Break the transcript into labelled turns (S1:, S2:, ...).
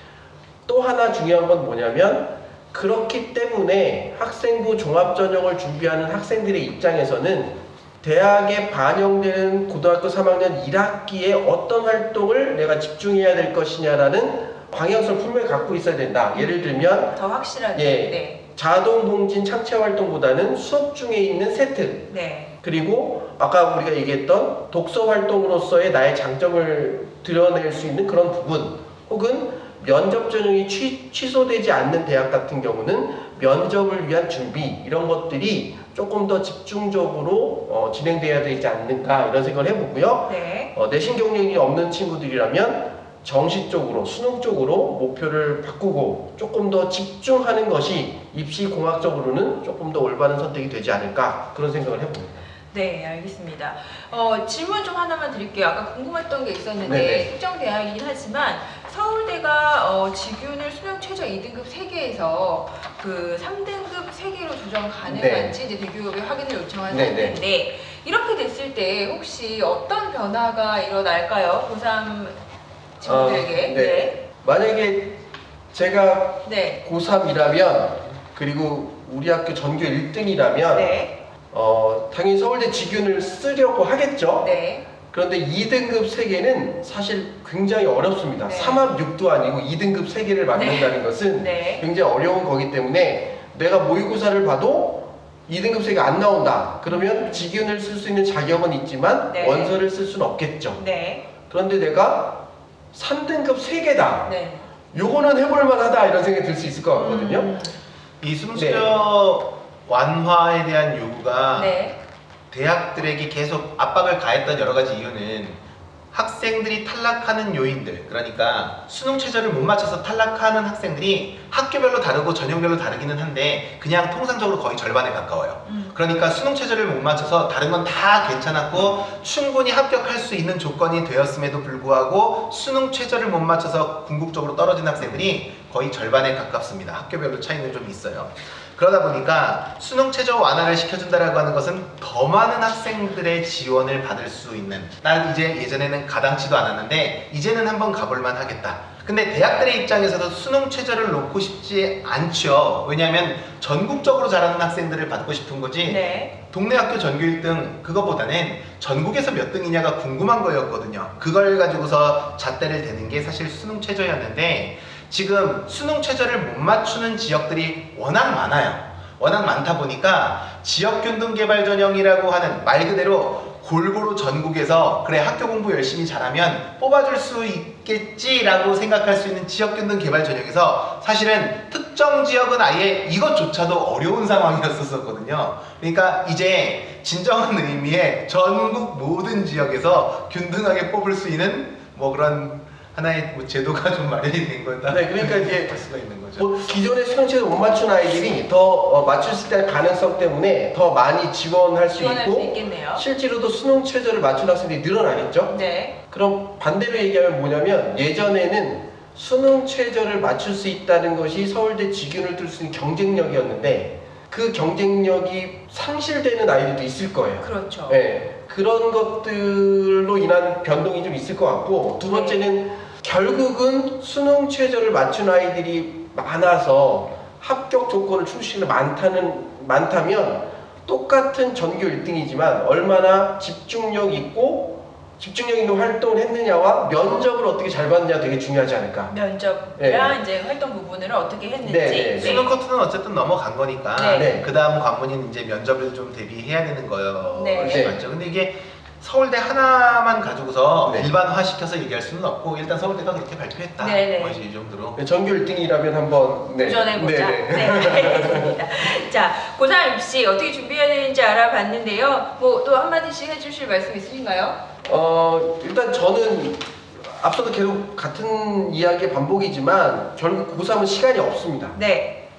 S1: 또 하나 중요한 건 뭐냐면 그렇기 때문에 학생부 종합전형을 준비하는 학생들의 입장에서는 대학에 반영되는 고등학교 3학년 1학기에 어떤 활동을 내가 집중해야 될 것이냐라는 방향성을 분명히 갖고 있어야 된다. 예를 들면
S2: 더 확실하게.
S1: 예.
S2: 네.
S1: 자동 봉진 창체 활동보다는 수업 중에 있는 세트
S2: 네.
S1: 그리고 아까 우리가 얘기했던 독서 활동으로서의 나의 장점을 드러낼 수 있는 그런 부분 혹은 면접 전형이 취, 취소되지 않는 대학 같은 경우는 면접을 위한 준비 이런 것들이 조금 더 집중적으로 어, 진행돼야 되지 않는가 이런 생각을 해보고요.
S2: 네.
S1: 어, 내신 경력이 없는 친구들이라면 정시 쪽으로 수능 쪽으로 목표를 바꾸고 조금 더 집중하는 것이 입시 공학적으로는 조금 더 올바른 선택이 되지 않을까 그런 생각을 해봅니다.
S2: 네, 알겠습니다. 어, 질문 좀 하나만 드릴게요. 아까 궁금했던 게 있었는데
S1: 네네.
S2: 특정 대학이긴 하지만 서울대가 어, 직윤을 수능 최저 2등급 3개에서 그 3등급 3개로 조정 가능한지 이제 대교육에 확인을 요청한
S1: 네네.
S2: 상태인데 이렇게 됐을 때 혹시 어떤 변화가 일어날까요? 고3 친구들에게.
S1: 어, 네. 만약에 제가
S2: 네.
S1: 고3이라면 그리고 우리 학교 전교 1등이라면
S2: 네.
S1: 어, 당연히 서울대 직윤을 쓰려고 하겠죠.
S2: 네.
S1: 그런데 2등급 3개는 사실 굉장히 어렵습니다.
S2: 네.
S1: 3합 6도 아니고 2등급 3개를 만든다는 것은
S2: 네.
S1: 굉장히 어려운 거기 때문에 내가 모의고사를 봐도 2등급 3개 안 나온다. 그러면 직윤을 쓸 수 있는 자격은 있지만
S2: 네.
S1: 원서를 쓸 수는 없겠죠.
S2: 네.
S1: 그런데 내가 3등급 3개다.
S2: 네.
S1: 요거는 해볼 만하다 이런 생각이 들 수 있을 것 같거든요.
S2: 음,
S3: 이 수능 최저 완화에 대한 요구가
S2: 네.
S3: 대학들에게 계속 압박을 가했던 여러 가지 이유는 학생들이 탈락하는 요인들 그러니까 수능 최저를 못 맞춰서 탈락하는 학생들이 학교별로 다르고 전형별로 다르기는 한데 그냥 통상적으로 거의 절반에 가까워요.
S2: 음.
S3: 그러니까 수능 최저를 못 맞춰서 다른 건 다 괜찮았고 충분히 합격할 수 있는 조건이 되었음에도 불구하고 수능 최저를 못 맞춰서 궁극적으로 떨어진 학생들이 거의 절반에 가깝습니다. 학교별로 차이는 좀 있어요. 그러다 보니까 수능 최저 완화를 시켜준다라고 하는 것은 더 많은 학생들의 지원을 받을 수 있는 난 이제 예전에는 가당치도 않았는데 이제는 한번 가볼만 하겠다. 근데 대학들의 입장에서도 수능 최저를 놓고 싶지 않죠. 왜냐하면 전국적으로 잘하는 학생들을 받고 싶은 거지
S2: 네.
S3: 동네 학교 전교 1등 그거보다는 전국에서 몇 등이냐가 궁금한 거였거든요. 그걸 가지고서 잣대를 대는 게 사실 수능 최저였는데 지금 수능 최저를 못 맞추는 지역들이 워낙 많아요. 워낙 많다 보니까 지역 균등 개발 전형이라고 하는 말 그대로 골고루 전국에서 그래 학교 공부 열심히 잘하면 뽑아줄 수 있겠지라고 생각할 수 있는 지역 균등 개발 전형에서 사실은 특정 지역은 아예 이것조차도 어려운 상황이었었거든요. 그러니까 이제 진정한 의미의 전국 모든 지역에서 균등하게 뽑을 수 있는 뭐 그런 하나의 뭐 제도가 좀 마련이 된 거다.
S1: 네, 그러니까 이제
S3: 할 수가 있는 거죠.
S1: 뭐 기존의 수능체를 못 맞춘 아이들이 더 어, 맞출 수 있다는 가능성 때문에 더 많이 지원할 수
S2: 지원할 수
S1: 있고
S2: 있겠네요.
S1: 실제로도 수능 최저를 맞춘 학생들이 늘어나겠죠.
S2: 네.
S1: 그럼 반대로 얘기하면 뭐냐면 예전에는 수능 최저를 맞출 수 있다는 것이 서울대 직윤을 뚫을 수 있는 경쟁력이었는데 그 경쟁력이 상실되는 아이들도 있을 거예요.
S2: 그렇죠.
S1: 네, 그런 것들로 인한 변동이 좀 있을 것 같고 두 번째는 결국은 수능 최저를 맞춘 아이들이 많아서 합격 조건을 충실히 많다는 많다면 똑같은 전교 1등이지만 얼마나 집중력 있고 집중력 있는 활동을 했느냐와 면접을 어떻게 잘 봤느냐 되게 중요하지 않을까.
S2: 면접이랑 이제 활동 부분을 어떻게 했는지.
S1: 네, 네.
S3: 수능 커트는 어쨌든 넘어간 거니까
S2: 네.
S1: 네.
S3: 그 다음 관문인 이제 면접을 좀 대비해야 되는 거예요.
S2: 네.
S1: 네.
S3: 맞죠? 근데 이게 서울대 하나만 가지고서
S1: 네.
S3: 일반화 시켜서 얘기할 수는 없고 일단 서울대가 그렇게 발표했다.
S2: 네, 네.
S3: 뭐 이제 이 정도로.
S1: 전교 1등이라면 한번 네.
S2: 도전해보자.
S1: 네,
S2: 네,
S1: 네.
S2: 알겠습니다. 자, 고3 입시 어떻게 준비해야 되는지 알아봤는데요. 뭐 또 한마디씩 해주실 말씀 있으신가요?
S1: 어 일단 저는 앞서도 계속 같은 이야기의 반복이지만 결국 고3은 시간이 없습니다.
S2: 네.